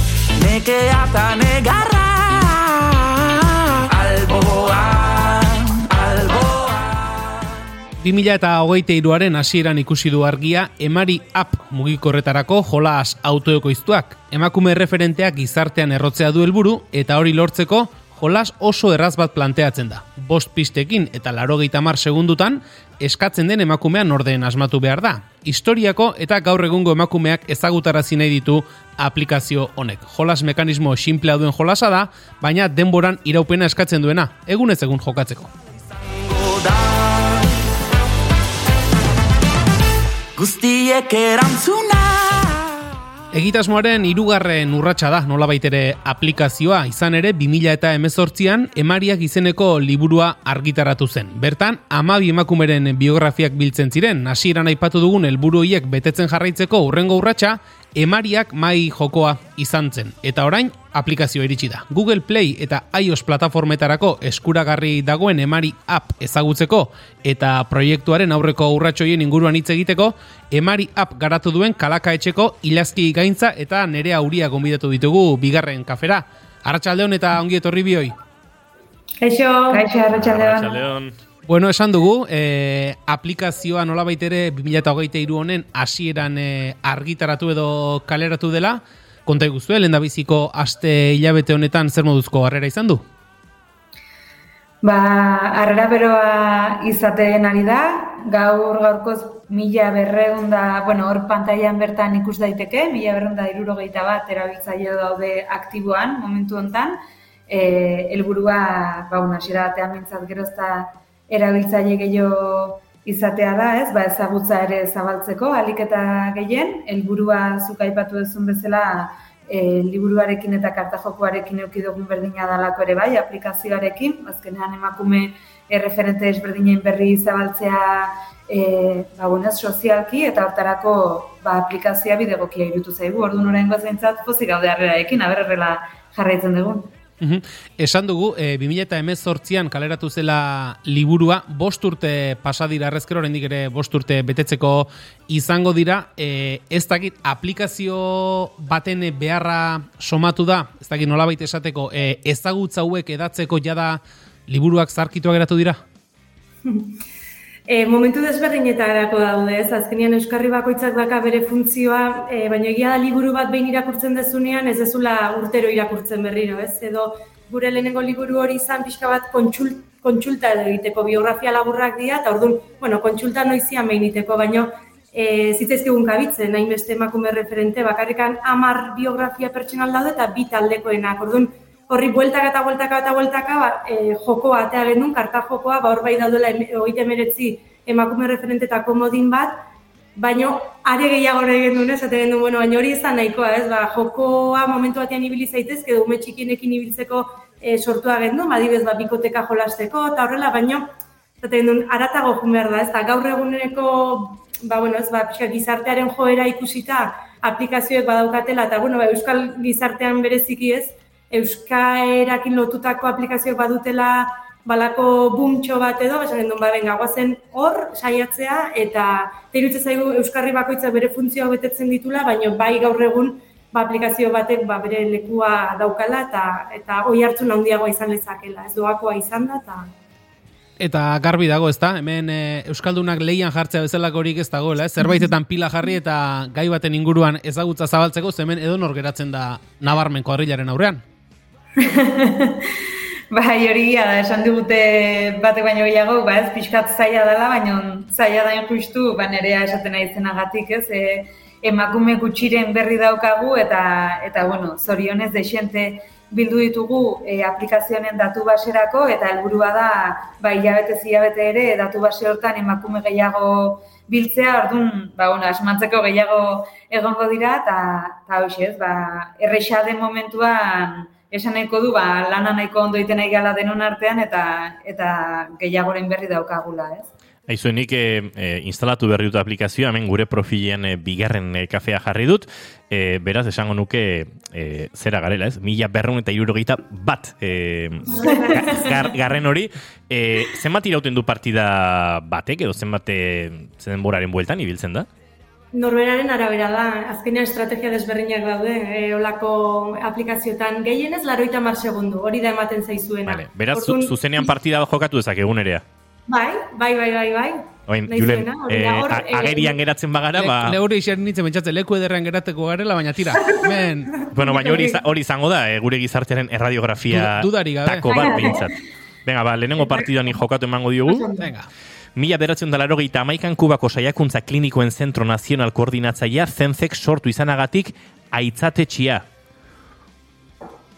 Nekea eta negarra. Alboa, alboa. 2000 eta hogeite iruaren hasieran ikusi du argia emari app mugikorretarako jolas autoekoiztuak. Emakume referenteak gizartean errotzea du helburu eta hori lortzeko jolas oso erraz bat planteatzen da. Bost pistekin eta larogeita mar segundutan eskatzen den emakumean orden asmatu behar da. Historiako eta gaur egungo emakumeak ezagutarazi nahi ditu aplikazio honek. Jolas mekanismo simplea duen jolasa da, baina denboran iraupena eskatzen duena, egunez egun jokatzeko. Guztiek erantzuna Egitasmoaren hirugarren urratsa da, nolabait ere aplikazioa, izan ere 2000 eta emezortzian emariak izeneko liburua argitaratu zen. Bertan, amabi emakumeren biografiak biltzen ziren, hasieran aipatu dugun helburu hiek betetzen jarraitzeko urrengo urratsa emariak mai jokoa izan zen. Eta orain, aplikazioa iritsi da. Google Play eta iOS plataformetarako eskuragarri dagoen emari app ezagutzeko eta proiektuaren aurreko urratsoien inguruan hitz egiteko, emari app garatu duen kalaka etxeko ilazki gaintza eta nere auria gonbidatu ditugu bigarren kafera. Arratsaldeon eta ongi etorri bioi. Kaixo, Kaixo, arratsaldeon. Leon. Bueno, esan dugu, e, aplikazioa nolabait ere 2023 honen hasieran e, argitaratu edo kaleratu dela, konta guztu, lehen da biziko aste hilabete honetan zer moduzko harrera izan du? Ba, harrera beroa izaten ari da, gaur gaurkoz mila berreun da, bueno, hor pantailan bertan ikus daiteke, mila berreun da irurogeita bat erabiltzaile daude aktiboan momentu hontan, e, helburua ba, una, xera batean mintzat gerozta erabiltzaile gehiago izatea da, ez? Ba, ezagutza ere zabaltzeko, alik eta gehien, helburua zuk aipatu duzun bezala, e, liburuarekin eta kartajokoarekin eduki dugun berdina dalako ere bai, aplikazioarekin, azkenean emakume erreferente ezberdinen berri zabaltzea e, ba, bueno, sozialki eta hortarako ba, aplikazioa bidegokia irutu zaigu. Orduan orain gozaintzat pozik gaude harrerarekin, aber jarraitzen dugun. Mhm. Esan dugu, e, 2018an kaleratu zela liburua, bost urte pasadira arrezkero, oraindik ere bost urte betetzeko izango dira, e, ez dakit aplikazio baten beharra somatu da, ez dakit nolabait esateko, e, ezagutza hauek edatzeko jada liburuak zarkituak geratu dira? E, momentu desberdinetarako daude, ez? Azkenean Euskarri bakoitzak daka bere funtzioa, e, baina egia da liburu bat behin irakurtzen dezunean, ez dezula urtero irakurtzen berriro, ez? Edo gure lehenengo liburu hori izan pixka bat kontxult, kontsulta edo egiteko biografia laburrak dira, eta orduan, bueno, kontsulta noizian behin iteko, baina e, zitzaizkigun kabitzen, hainbeste emakume referente, bakarrikan amar biografia pertsonal daude eta bi taldekoenak, orduan, horri bueltaka eta bueltaka eta bueltaka ba, e, jokoa atea gendun, karta jokoa, ba, hor bai daudela hogeita emeretzi emakume referente eta komodin bat, baino are gehiago gendun ez, eta gendun, bueno, baina hori izan nahikoa, ez, ba, jokoa momentu batean ibili zaitezke, ume txikienekin ibiltzeko e, sortua gendu, badibez, ba, bikoteka jolasteko, eta horrela, baino, eta gendun, aratago jun da, ez, da, gaur eguneko, ba, bueno, ez, ba, pixka, gizartearen joera ikusita, aplikazioek badaukatela, eta, bueno, ba, euskal gizartean bereziki ez, euskaerakin lotutako aplikazioak badutela balako bumtxo bat edo, esan gendun, ba, benga, guazen hor saiatzea, eta teirutze zaigu Euskarri bakoitza bere funtzioa betetzen ditula, baina bai gaur egun ba, aplikazio batek ba, bere lekua daukala, eta eta oi hartzun handiagoa izan lezakela, ez doakoa izan da, eta Eta garbi dago, ezta? Hemen e, Euskaldunak leian jartzea bezalako horik ez dagoela, ez? Zerbaitetan pila jarri eta gai baten inguruan ezagutza zabaltzeko, hemen edo nor geratzen da nabarmen kuadrilaren aurrean. Bai, hori esan digute batek baino gehiago, ba ez, pixkat zaila dela, baina zaila da justu, ba nerea esaten nahi zenagatik, ez, e, emakume gutxiren berri daukagu, eta, eta bueno, zorionez desente bildu ditugu e, aplikazionen datu baserako, eta helburua da, ba, hilabete hilabete ere, datu base hortan emakume gehiago biltzea, orduan, ba, bueno, asmatzeko gehiago egongo dira, eta, eta hoxe, ez, ba, erresa den momentuan, esan nahiko du, ba, lana nahiko ondo iten nahi gala denon artean, eta eta gehiagoren berri daukagula, ez? Aizu, nik e, e, instalatu berri dut aplikazioa, hemen gure profilean e, bigarren e, kafea jarri dut, e, beraz, esango nuke e, zera garela, ez? Mila berreun eta irurogeita bat e, ga- gar, garren hori. E, zenbat irauten du partida batek, edo zenbat e, zen boraren bueltan ibiltzen da? Norberaren arabera da, azkenean estrategia desberdinak daude, e, olako aplikazioetan gehienez laroita mar segundu, hori da ematen zaizuena. Vale. Beraz, zu, Orduan- zuzenean partida jokatu dezake egunerea. Bai, bai, bai, bai, bai. Oin, Julen, zuena, hori e, da, hor, a- e, agerian geratzen bagara, ba... Le, leure isen nintzen pentsatzen, leku ederrean gerateko garela, baina tira. Men, Bueno, baina hori, hori izango da, eh, gure gizartearen erradiografia Du- dudarik gabe. tako bat behintzat. Venga, ba, lehenengo partiduan ni jokatu emango diogu. venga. Mila beratzen da larogeita amaikan kubako saiakuntza klinikoen zentro nazional koordinatzaia zentzek sortu izanagatik aitzatetxia.